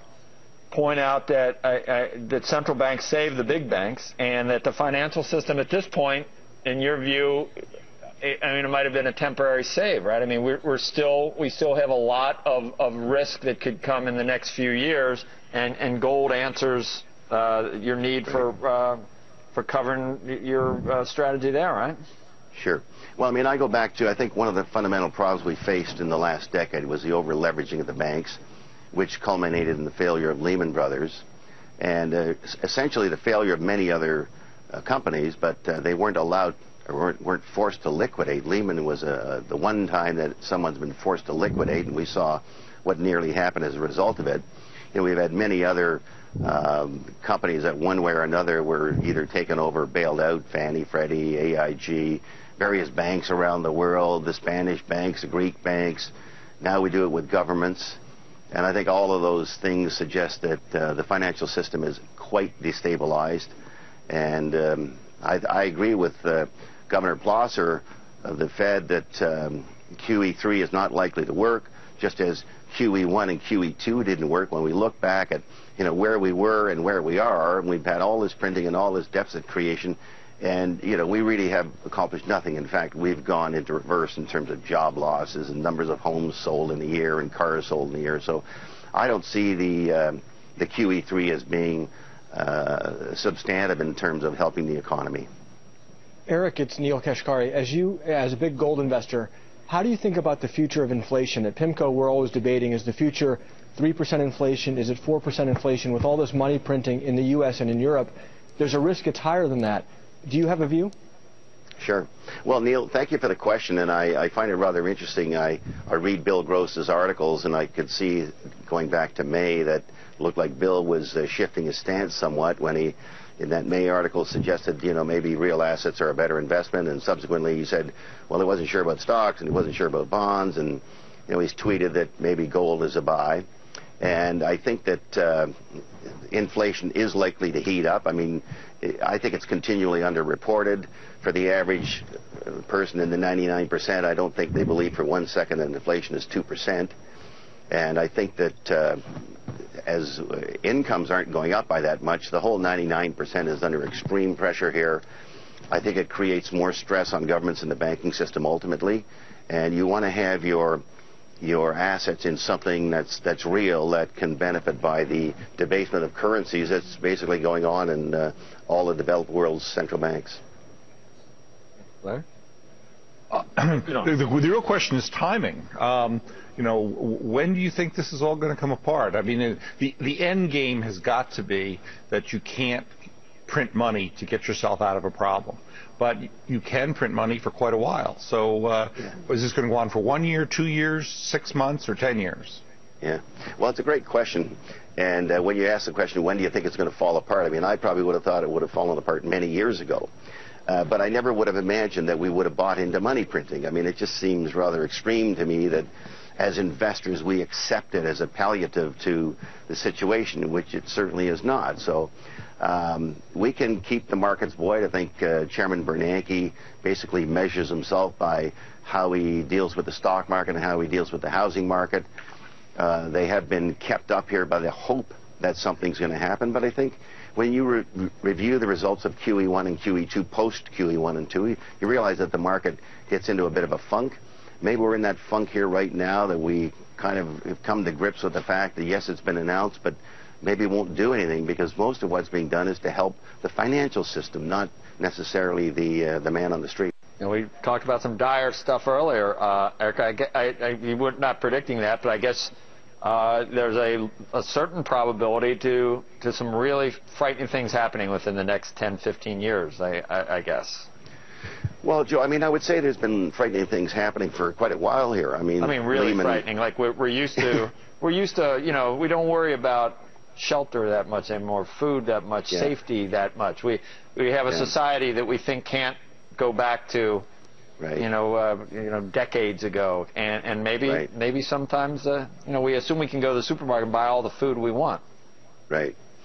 point out that uh, uh, that central banks save the big banks, and that the financial system at this point, in your view, I mean, it might have been a temporary save, right? I mean, we're, we're still we still have a lot of, of risk that could come in the next few years, and, and gold answers uh, your need for uh, for covering your uh, strategy there, right? Sure. Well, I mean, I go back to I think one of the fundamental problems we faced in the last decade was the over leveraging of the banks which culminated in the failure of Lehman Brothers and uh, essentially the failure of many other uh, companies, but uh, they weren't allowed or weren't, weren't forced to liquidate. Lehman was uh, the one time that someone's been forced to liquidate, and we saw what nearly happened as a result of it. We've had many other um, companies that one way or another were either taken over, bailed out, Fannie, Freddie, AIG, various banks around the world, the Spanish banks, the Greek banks. Now we do it with governments. And I think all of those things suggest that uh, the financial system is quite destabilized. And um, I, I, agree with uh, Governor Plosser of the Fed that um, QE3 is not likely to work, just as QE1 and QE2 didn't work. When we look back at you know where we were and where we are, and we've had all this printing and all this deficit creation, and, you know, we really have accomplished nothing. In fact, we've gone into reverse in terms of job losses and numbers of homes sold in the year and cars sold in the year. So I don't see the, uh, the QE3 as being uh, substantive in terms of helping the economy. Eric, it's Neel Kashkari. As you, as a big gold investor, how do you think about the future of inflation? At PIMCO, we're always debating, is the future 3% inflation? Is it 4% inflation? With all this money printing in the U.S. and in Europe, there's a risk it's higher than that. Do you have a view? Sure. Well, Neel, thank you for the question, and I, I find it rather interesting. I, I read Bill Gross's articles, and I could see going back to May that looked like Bill was uh, shifting his stance somewhat when he, in that May article, suggested you know maybe real assets are a better investment, and subsequently he said, well, he wasn't sure about stocks and he wasn't sure about bonds, and you know he's tweeted that maybe gold is a buy. And I think that uh, inflation is likely to heat up. I mean, I think it's continually underreported. For the average person in the 99%, I don't think they believe for one second that inflation is 2%. And I think that uh, as incomes aren't going up by that much, the whole 99% is under extreme pressure here. I think it creates more stress on governments and the banking system ultimately. And you want to have your your assets in something that's that's real that can benefit by the debasement of currencies that's basically going on in uh, all the developed world's central banks. Larry? Uh, the, the, the, real question is timing. Um, you know, when do you think this is all going to come apart? I mean, the the end game has got to be that you can't print money to get yourself out of a problem. But you can print money for quite a while. So uh, yeah. is this going to go on for one year, two years, six months, or ten years? Yeah. Well, it's a great question. And uh, when you ask the question, when do you think it's going to fall apart? I mean, I probably would have thought it would have fallen apart many years ago. Uh, but I never would have imagined that we would have bought into money printing. I mean, it just seems rather extreme to me that as investors we accept it as a palliative to the situation, which it certainly is not. So um, we can keep the markets buoyed. I think uh, Chairman Bernanke basically measures himself by how he deals with the stock market and how he deals with the housing market. Uh, they have been kept up here by the hope that something's going to happen, but I think when you re review the results of QE1 and QE2 post QE1 and 2, you realize that the market gets into a bit of a funk. Maybe we're in that funk here right now that we kind of have come to grips with the fact that yes, it's been announced, but maybe it won't do anything because most of what's being done is to help the financial system, not necessarily the uh, the man on the street. You know, we talked about some dire stuff earlier, uh, Eric. I, I, I, you were not predicting that, but I guess uh, there's a, a, certain probability to, to some really frightening things happening within the next 10, 15 years, I, I, I, guess. Well, Joe, I mean, I would say there's been frightening things happening for quite a while here. I mean, I mean, really Lehman... frightening. Like we're, we're used to, we're used to, you know, we don't worry about shelter that much anymore, food that much, yeah. safety that much. We we have a yeah. society that we think can't go back to right. you know, uh, you know, decades ago, and and maybe right. maybe sometimes, uh, you know, we assume we can go to the supermarket and buy all the food we want. Right.